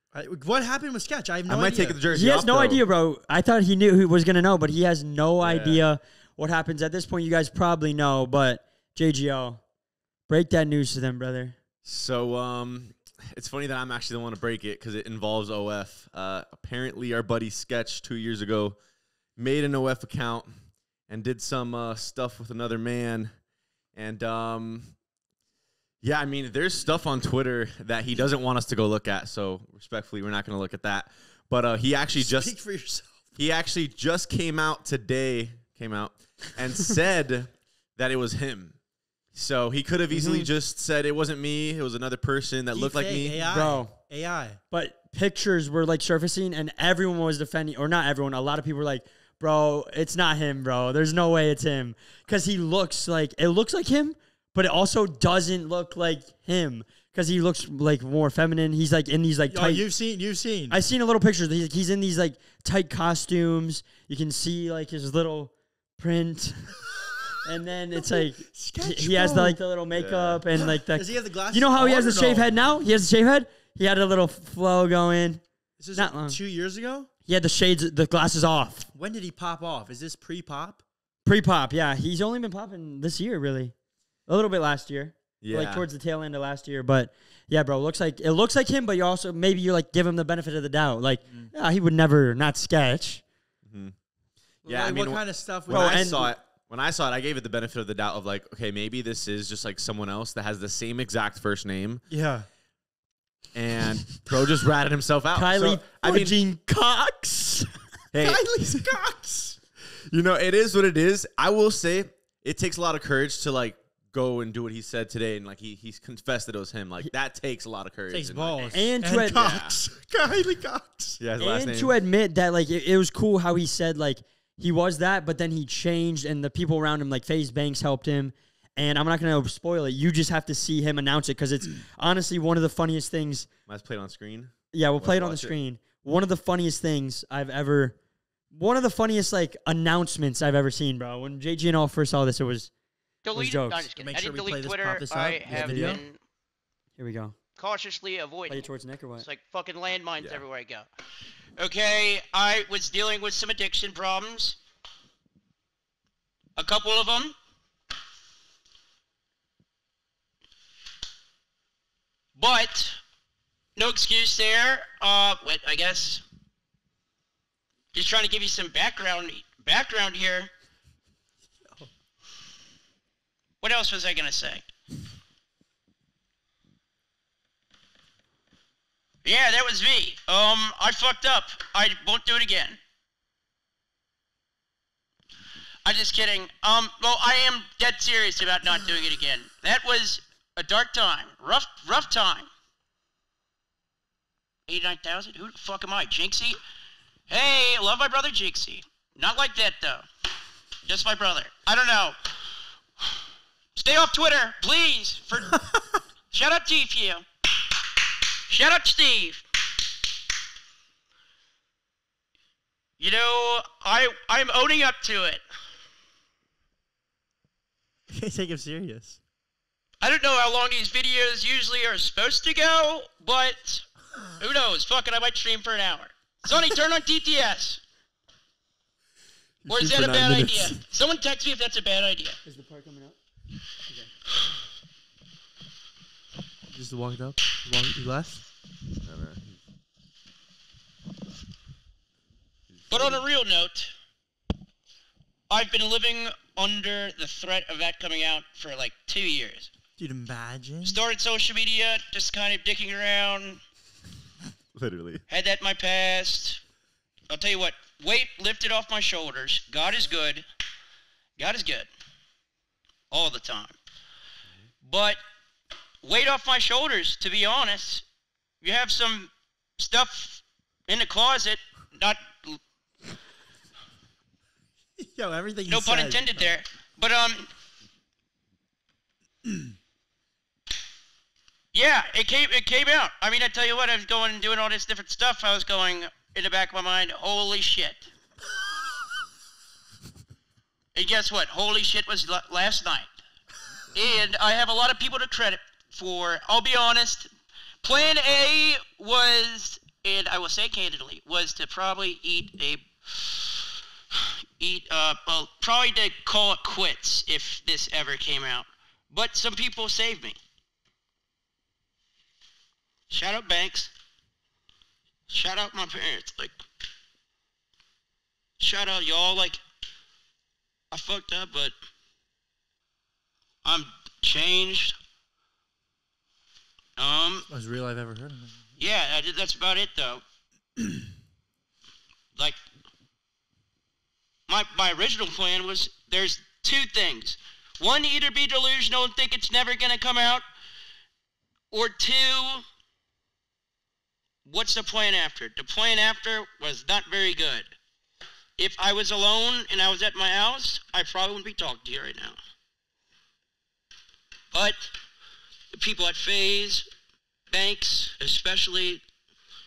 I, what happened with Sketch? I have no I might idea. take the jersey. He has off, no though. idea, bro. I thought he knew he was gonna know, but he has no Yeah. idea what happens at this point. You guys probably know, but JGL, break that news to them, brother. So um, it's funny that I'm actually the one to break it because it involves OF. Uh, apparently, our buddy Sketch two years ago made an OF account and did some uh, stuff with another man, and um, yeah, I mean, there's stuff on Twitter that he doesn't want us to go look at. So respectfully, we're not going to look at that. But uh, he actually Speak just for yourself. he actually just came out today, came out and said that it was him. So he could have easily mm-hmm. just said it wasn't me, it was another person that looked like me. AI. Bro. AI. But pictures were like surfacing, and everyone was defending, or not everyone. A lot of people were like, "Bro, it's not him, bro. There's no way it's him," because he looks like it looks like him, but it also doesn't look like him because he looks like more feminine. He's like in these like Oh, tight. you've seen, you've seen. I've seen a little picture. He's, he's in these like tight costumes. You can see like his little print, and then it's like Sketch, he has the, like the little makeup and like the. Does he have the glasses? You know how he has on the or shave no? head now? He has the shave head. He had a little flow going. This is Not long. two years ago. He had the shades, the glasses off. When did he pop off? Is this pre-pop? Pre pop, yeah. He's only been popping this year, really. A little bit last year. Yeah. Like towards the tail end of last year. But yeah, bro, looks like it looks like him, but you also maybe you like give him the benefit of the doubt. Like, mm-hmm. yeah, he would never not sketch. Mm-hmm. Yeah, I mean, what kind of stuff? when would Bro, I saw it, when I saw it, I gave it the benefit of the doubt of like, okay, maybe this is just like someone else that has the same exact first name, yeah. and Pro just ratted himself out. Kylie So, I mean, Jean Cox. hey, Kylie Cox. you know, it is what it is. I will say, it takes a lot of courage to like go and do what he said today, and like he he's confessed that it was him. Like that takes a lot of courage. Takes and, like, balls. And to ad- Cox. Kylie Cox. yeah, his last and name. to admit that like it, it was cool how he said like he was that, but then he changed and the people around him like FaZe Banks helped him. And I'm not gonna spoil it. You just have to see him announce it because it's honestly one of the funniest things. Let's play it on screen. Yeah, we'll play it on the watch it. screen. One of the funniest things I've ever, one of the funniest like announcements I've ever seen, bro. When JG and all first saw this, it was Delete. jokes. No, I'm just kidding. Make I sure didn't we play delete this, Twitter. pop this up, I this have video. been here we go. cautiously avoid. Play avoiding. it towards Nick or what? It's like fucking landmines Yeah. everywhere I go. Okay, I was dealing with some addiction problems. A couple of them. But no excuse there. Uh, what I guess. Just trying to give you some background background here. What else was I gonna say? Yeah, that was me. Um, I fucked up. I won't do it again. I'm just kidding. Um, well, I am dead serious about not doing it again. That was a dark time, rough, rough time. Eighty-nine thousand. Who the fuck am I, Jynxzi? Hey, love my brother Jynxzi. Not like that though. Just my brother. I don't know. Stay off Twitter, please. For shout out to you. Shout out to Steve. You know, I I'm owning up to it. Can't take him serious. I don't know how long these videos usually are supposed to go, but who knows? Fuck it, I might stream for an hour. Sonny, turn on TTS. Or is that a bad minutes. idea? Someone text me if that's a bad idea. Is the part coming up? Just walked up. Walked, you left. But on a real note, I've been living under the threat of that coming out for like two years. Dude, imagine. Started social media, just kind of dicking around, Literally. had that in my past. I'll tell you what, weight lifted off my shoulders. God is good. God is good. All the time. But weight off my shoulders, to be honest. You have some stuff in the closet, not Yo, everything. no pun says. intended there. But um Yeah, it came it came out. I mean, I tell you what, I was going and doing all this different stuff. I was going in the back of my mind, holy shit. and guess what? Holy shit was la- last night. And I have a lot of people to credit for. I'll be honest. Plan A was, and I will say candidly, was to probably eat a eat uh well probably to call it quits if this ever came out but some people saved me shout out banks shout out my parents like shout out y'all like i fucked up but i'm changed um Most real I've ever heard of yeah, that's about it though. like my my original plan was there's two things. One, either be delusional and think it's never gonna come out, or two, what's the plan after? The plan after was not very good. If I was alone and I was at my house, I probably wouldn't be talking to you right now. But people at FaZe, Banks, especially,